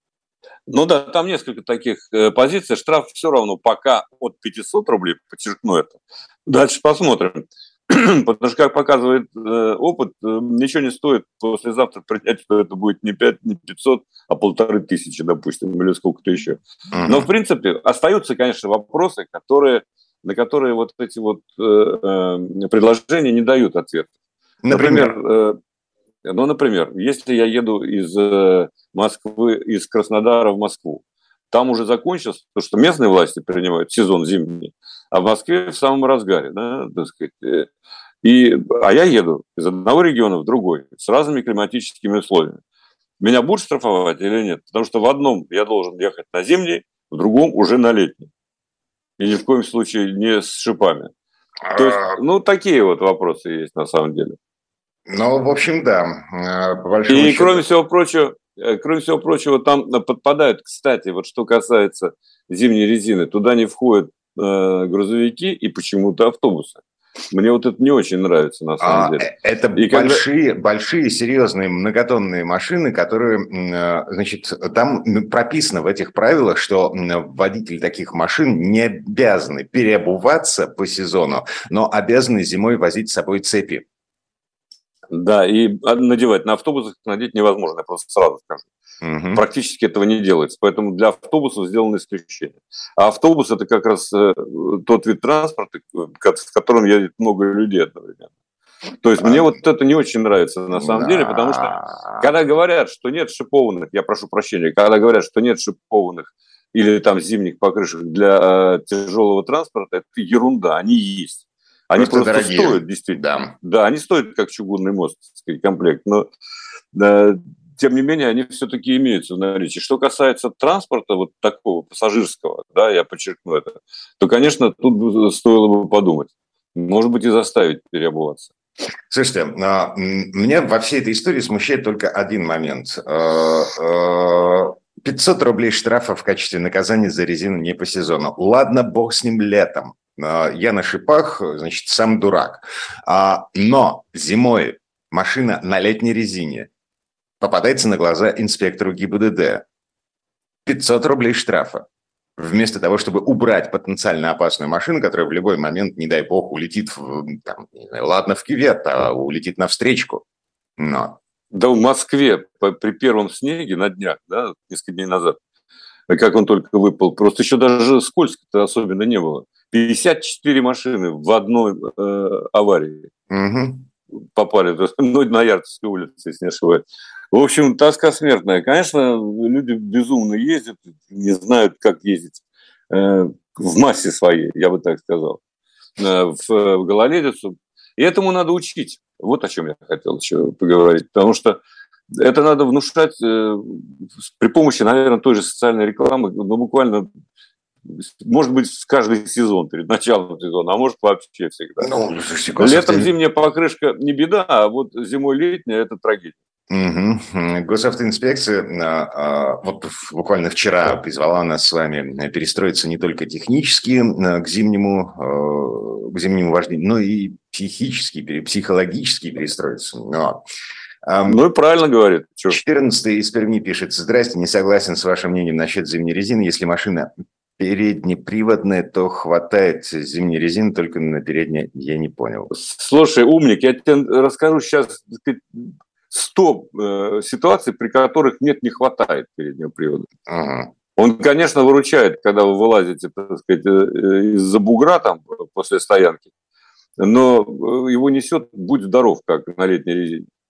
Ну да, там несколько таких э, позиций. Штраф все равно пока от 500 рублей, подчеркну это. Дальше посмотрим. Потому что, как показывает э, опыт, э, ничего не стоит послезавтра принять, что это будет не 5, не 500, а полторы тысячи, допустим, или сколько-то еще. Uh-huh. Но, в принципе, остаются, конечно, вопросы, которые, на которые вот эти вот э, э, предложения не дают ответа. Например, например ну, например, если я еду из Москвы, из Краснодара в Москву, там уже закончился, потому что местные власти принимают сезон зимний, а в Москве в самом разгаре, да, так сказать. Э, и, а я еду из одного региона в другой с разными климатическими условиями. Меня будут штрафовать или нет? Потому что в одном я должен ехать на зимний, в другом уже на летний. И ни в коем случае не с шипами. То есть, а. ну, такие вот вопросы есть на самом деле. Ну, в общем, да. Э, по и, счету... кроме всего прочего, кроме всего прочего, там подпадают, кстати, вот что касается зимней резины, туда не входят э, грузовики и почему-то автобусы. Мне вот это не очень нравится, на самом а, деле. Это и большие, когда... большие, серьезные многотонные машины, которые, значит, там прописано в этих правилах, что водители таких машин не обязаны переобуваться по сезону, но обязаны зимой возить с собой цепи. Да, и надевать на автобусах надеть невозможно, я просто сразу скажу. Угу. Практически этого не делается. Поэтому для автобусов сделано исключение. А автобус это как раз э, тот вид транспорта, в котором едет много людей одновременно. То есть мне вот это не очень нравится на самом да. деле, потому что когда говорят, что нет шипованных, я прошу прощения, когда говорят, что нет шипованных или там зимних покрышек для э, тяжелого транспорта, это ерунда, они есть. Они просто, просто стоят, действительно. Да. да, они стоят как чугунный мост, так сказать, комплект. Но да, тем не менее, они все-таки имеются в наличии. Что касается транспорта, вот такого пассажирского, да, я подчеркну это, то, конечно, тут стоило бы подумать. Может быть, и заставить переобуваться. Слушайте, а, меня во всей этой истории смущает только один момент. 500 а, а, рублей штрафа в качестве наказания за резину не по сезону. Ладно, бог с ним летом. А, я на шипах, значит, сам дурак. А, но зимой машина на летней резине попадается на глаза инспектору ГИБДД. 500 рублей штрафа. Вместо того, чтобы убрать потенциально опасную машину, которая в любой момент, не дай бог, улетит, в, там, знаю, ладно, в кювет, а улетит навстречу. Но... Да в Москве при первом снеге на днях, да, несколько дней назад, как он только выпал, просто еще даже скользко-то особенно не было. 54 машины в одной э, аварии угу. попали, ну, на Ярцевской улице, если не ошибаюсь. В общем, тоска смертная. Конечно, люди безумно ездят, не знают, как ездить э, в массе своей, я бы так сказал, э, в, в гололедицу. И этому надо учить. Вот о чем я хотел еще поговорить. Потому что это надо внушать э, при помощи, наверное, той же социальной рекламы, ну, буквально может быть, каждый сезон, перед началом сезона, а может вообще всегда. Ну, Летом зимняя покрышка не беда, а вот зимой летняя – это трагедия. Угу. Госавтоинспекция а, а, вот буквально вчера призвала нас с вами перестроиться не только технически а, к зимнему, к зимнему вождению, но и психически, психологически перестроиться. Но ну и правильно говорит. 14 из Перми пишет. Здрасте, не согласен с вашим мнением насчет зимней резины. Если машина переднеприводная, то хватает зимней резины только на передней, я не понял. Слушай, умник, я тебе расскажу сейчас 100 э, ситуаций, при которых нет, не хватает переднего привода. Ага. Он, конечно, выручает, когда вы вылазите, так сказать, э, из-за бугра там после стоянки, но э, его несет, будь здоров, как на летней резине.